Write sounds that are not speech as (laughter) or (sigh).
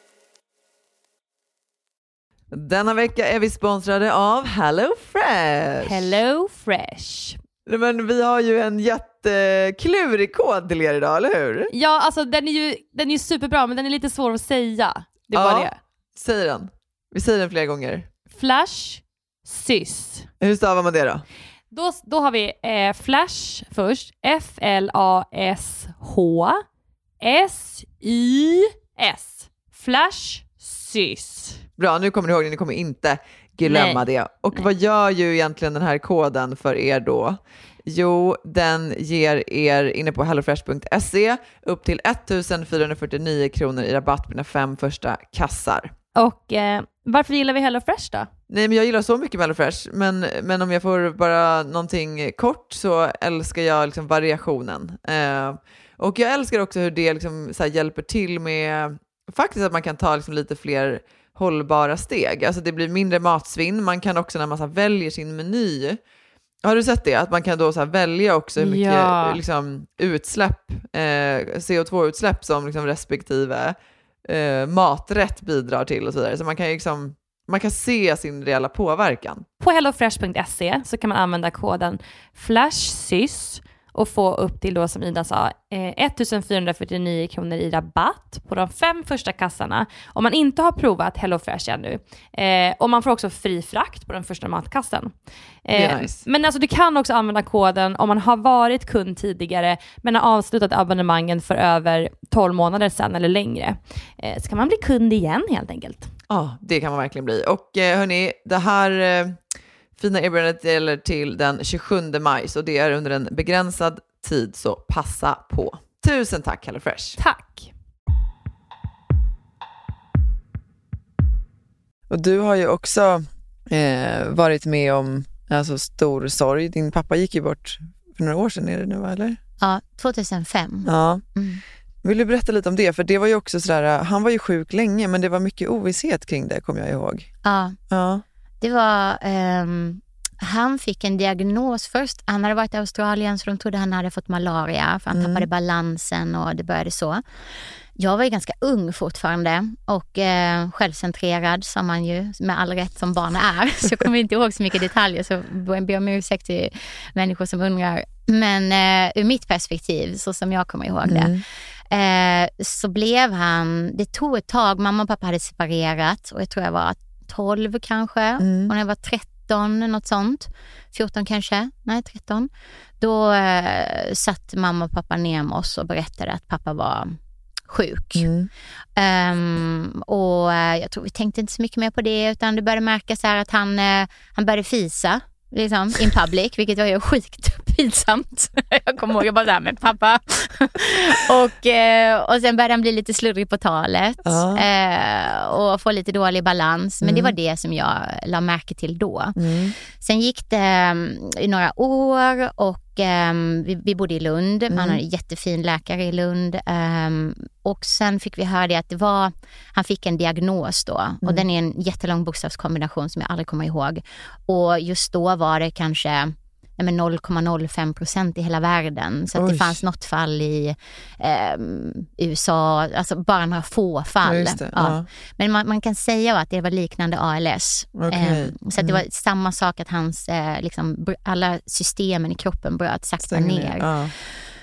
Denna vecka är vi sponsrade av Hello Fresh. Hello Fresh. Men vi har ju en jätteklurig kod till er idag, eller hur? Ja, alltså den är ju den är superbra men den är lite svår att säga. Det är Ja. bara det. Säg den. Vi säger den flera gånger. Flash, sys. Hur stavar man det då? Då, då har vi eh, Flash först. F-L-A-S-H S-Y-S. Flash, sys. Bra, nu kommer ni ihåg det, ni kommer inte glömma Nej. det. Och vad gör ju egentligen den här koden för er då? Jo, den ger er inne på hellofresh.se upp till 1449 kronor i rabatt på dina fem första kassar. Och eh, varför gillar vi Hello Fresh då? Nej, men jag gillar så mycket HelloFresh, men, men om jag får bara någonting kort så älskar jag liksom variationen. Eh, och jag älskar också hur det liksom här hjälper till med faktiskt att man kan ta liksom lite fler hållbara steg. Alltså det blir mindre matsvinn. Man kan också när man så väljer sin meny, har du sett det? Att man kan då så välja också hur mycket Ja. liksom, utsläpp, eh, CO2-utsläpp som liksom respektive eh, maträtt bidrar till och så vidare. Så man kan liksom man kan se sin reella påverkan. På hellofresh.se så kan man använda koden FLASHSYS och få upp till då som Ida sa eh, 1449 kronor i rabatt på de fem första kassarna om man inte har provat HelloFresh ännu. Eh, och man får också fri frakt på den första matkassen. Eh, nice. Men alltså du kan också använda koden om man har varit kund tidigare men har avslutat abonnemangen för över 12 månader sedan eller längre. Eh, så kan man bli kund igen helt enkelt. Ja, det kan man verkligen bli. Och eh, hörni, det här eh, fina erbjudandet gäller till den 27 maj, så det är under en begränsad tid, så passa på. Tusen tack HelloFresh! Tack! Och du har ju också eh, varit med om alltså, stor sorg. Din pappa gick ju bort för några år sedan, är det nu eller? Ja, 2005. Ja. Mm. Vill du berätta lite om det? För det var ju också sådär, han var ju sjuk länge, men det var mycket ovisshet kring det, kommer jag ihåg. Ja, Ja. Det var... ehm, han fick en diagnos först. Han hade varit i Australien så de trodde han hade fått malaria för han Mm. tappade balansen och det började så. Jag var ju ganska ung fortfarande och eh, självcentrerad som man ju med all rätt som barn är. (laughs) Så jag kommer inte ihåg så mycket detaljer så jag ber om ursäkt till människor som undrar. Men eh, ur mitt perspektiv, så som jag kommer ihåg det, Mm. eh, så blev han, det tog ett tag, mamma och pappa hade separerat och jag tror jag var 12 kanske Mm. och när jag var 13, något sånt, 14 kanske, nej 13, då eh, satt mamma och pappa ner med oss och berättade att pappa var sjuk. Mm. Ehm, och eh, jag tror vi tänkte inte så mycket mer på det utan det började märkas här att han, eh, han började fisa liksom, in public, vilket var ju sjukt (laughs) pinsamt. Jag kommer ihåg, jag bara såhär, men pappa. (laughs) och, eh, och sen började han bli lite sluddrig på talet Ja. eh, och få lite dålig balans. Men det Mm. var det som jag la märke till då. Mm. Sen gick det mm, i några år och vi, vi bodde i Lund. Mm. hade en jättefin läkare i Lund. ehm, och sen fick vi höra det att det var, han fick en diagnos då. Och Mm. den är en jättelång bokstavskombination som jag aldrig kommer ihåg. Och just då var det kanske 0,05 procent i hela världen. Så att det fanns något fall i ehm, USA, alltså bara några få fall. Ja, det. Ja. Men man, man kan säga att det var liknande ALS. Okej. Ehm, så det var samma sak att hans, eh, liksom, alla systemen i kroppen bröt sakta Stänger ner. Ja.